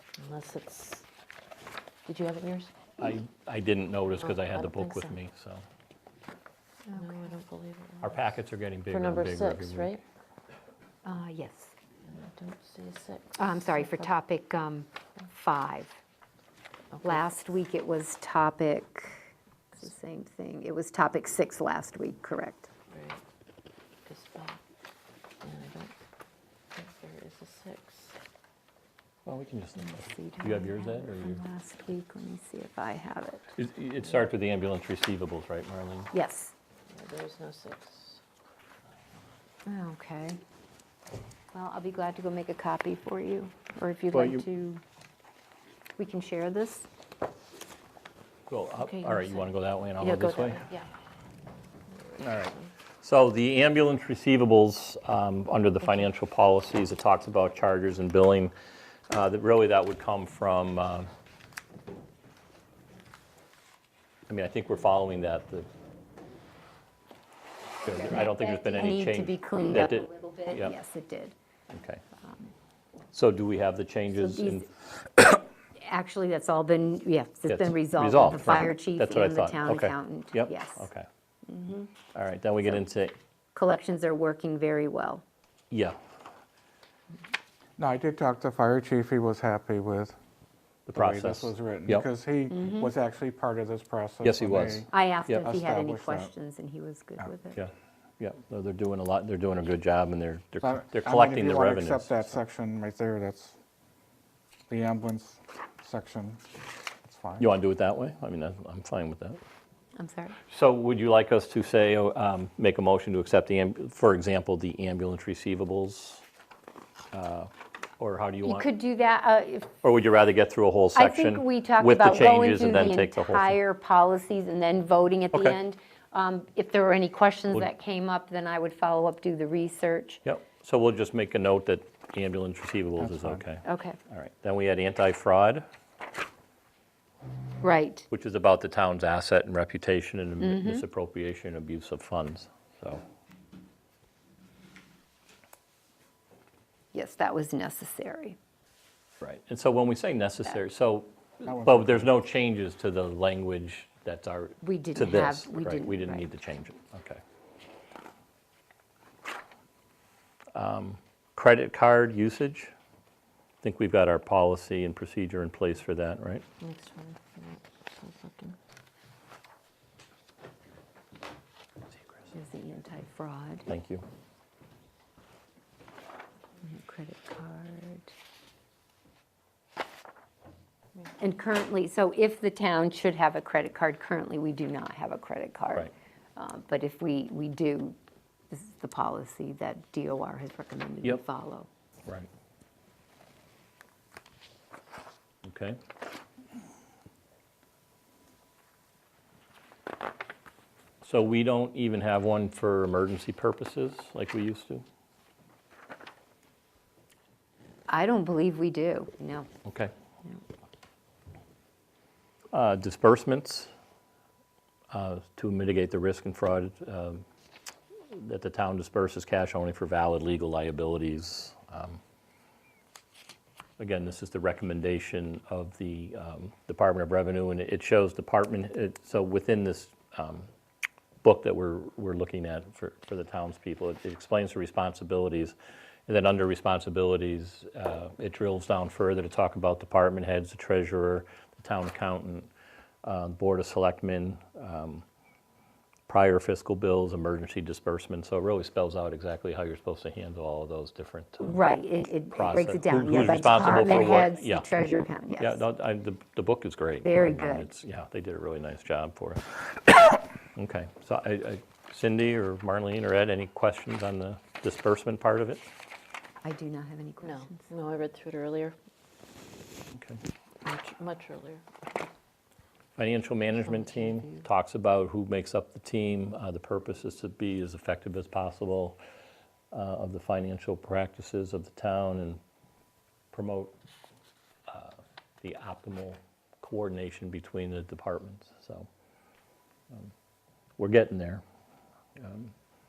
unless it's, did you have it in yours? I, I didn't notice because I I had the don't think book with so. me, so. No, I don't believe it. Our packets are getting bigger For and bigger number every week. six, right? Uh, Yes. I don't see a six. Uh, I'm sorry, for topic um, five. Okay. Last week it was topic, it's the same thing. It was topic six last week, correct? Right. It's back. And I don't think there is a six. Well, we can just, Let me see, do you have I yours, it Ed, from or Uh-huh. you- Last week, let me see if I have it. it it starts with the ambulance receivables, right, Marlene? Yes. Yeah, There is no six. Oh, Okay. Well, I'll be glad to go make a copy for you, or if you'd Well, like you- to, we can share this. Well, up- Okay, all right, you you said- want to go that way and I'll Yeah, go go this that way? Yeah. All right. So the ambulance receivables, um, under the financial policies, it talks about charges and billing. uh, That Really, that would come from, uh, I mean, I think we're following that. the- I don't think there's been any change. Need to be cleaned that up a did- little bit. yeah. Yes, it did. Okay. So do we have the changes in? these- Actually, that's all been, yes, it's that's been resolved with resolved, the right. fire chief That's what I and the thought. town Okay. accountant. Yep, Yes. okay. All right, then we get into, Collections are working very well. yeah, No, I did talk to fire chief, he was happy with the the way this process. was written. Yep. Because he was actually part of this process. Yes, he when was. they- I asked Yeah. if he had any Establish that. questions, and he was good with it. Yeah, yeah, no, they're doing a lot, they're doing a good job, and they're, So, I- they're they're I mean, collecting the If revenues. you want to accept that section right there, that's the ambulance section, that's fine. You want to do it that way? I mean, I'm I'm fine with that. I'm sorry. So would you like us to say, oh, um, make a motion to accept the, ambu- for example, the ambulance receivables? Uh, Or how do you You want? could do that, uh, if Or would you rather get through a whole I section? think we talked with the about going changes through and then the take whole thing? entire policies and then voting at the Okay. end. Um, If there were any questions Would- that came up, then I would follow up, do the research. Yep, so we'll just make a note that ambulance receivables is fine. okay. Okay, All right, then we had anti-fraud, right. which is about the town's asset and reputation and Mm-hmm. misappropriation and abuse of funds, so. Yes, that was necessary. Right, and so when we say necessary, so, one's but there's no changes to the language that's our, We to didn't have- this, we right? didn't- We didn't right. need to change it, okay. Um, Credit card usage, I think we've got our policy and procedure in place for that, right? Next one. Yeah, so fucking- There's the anti-fraud, Thank you. and credit card. And currently, so if the town should have a credit card, currently, we do not have a credit card. Right. Uh, But if we, we do, this is the policy that DOR has recommended we Yep. follow. Right. Okay. So we don't even have one for emergency purposes like we used to? I don't believe we do, no. Okay. Uh, Disbursements uh, to mitigate the risk and fraud um, that the town disperses cash only for valid legal liabilities. Um, Again, this is the recommendation of the um, Department of Revenue, and it shows department, it- so within this um, book that we're, we're looking at for, for the townspeople. It it explains the responsibilities. And then under responsibilities, uh, it drills down further to talk about department heads, the treasurer, the town accountant, uh, board of selectmen, um, prior fiscal bills, emergency disbursements. So it really spells out exactly how you're supposed to handle all of those different. uh, Right, it, it breaks Process. it down, Who- yeah, who's by responsible for department what? heads, the Yeah. treasurer account, Yeah, yes. no, I, the, the book is great. Very I mean, good. it's- Yeah, they did a really nice job for it. Okay, so I- I- Cindy or Marlene or Ed, any questions on the disbursement part of it? I do not have any No, questions. no, I read through it earlier, Okay. much, much earlier. Financial management team talks about who makes up the team. Uh, The purpose is to be as effective as possible uh, of the financial practices of the town and promote uh, the optimal coordination between the departments, so. um, We're getting there. Um,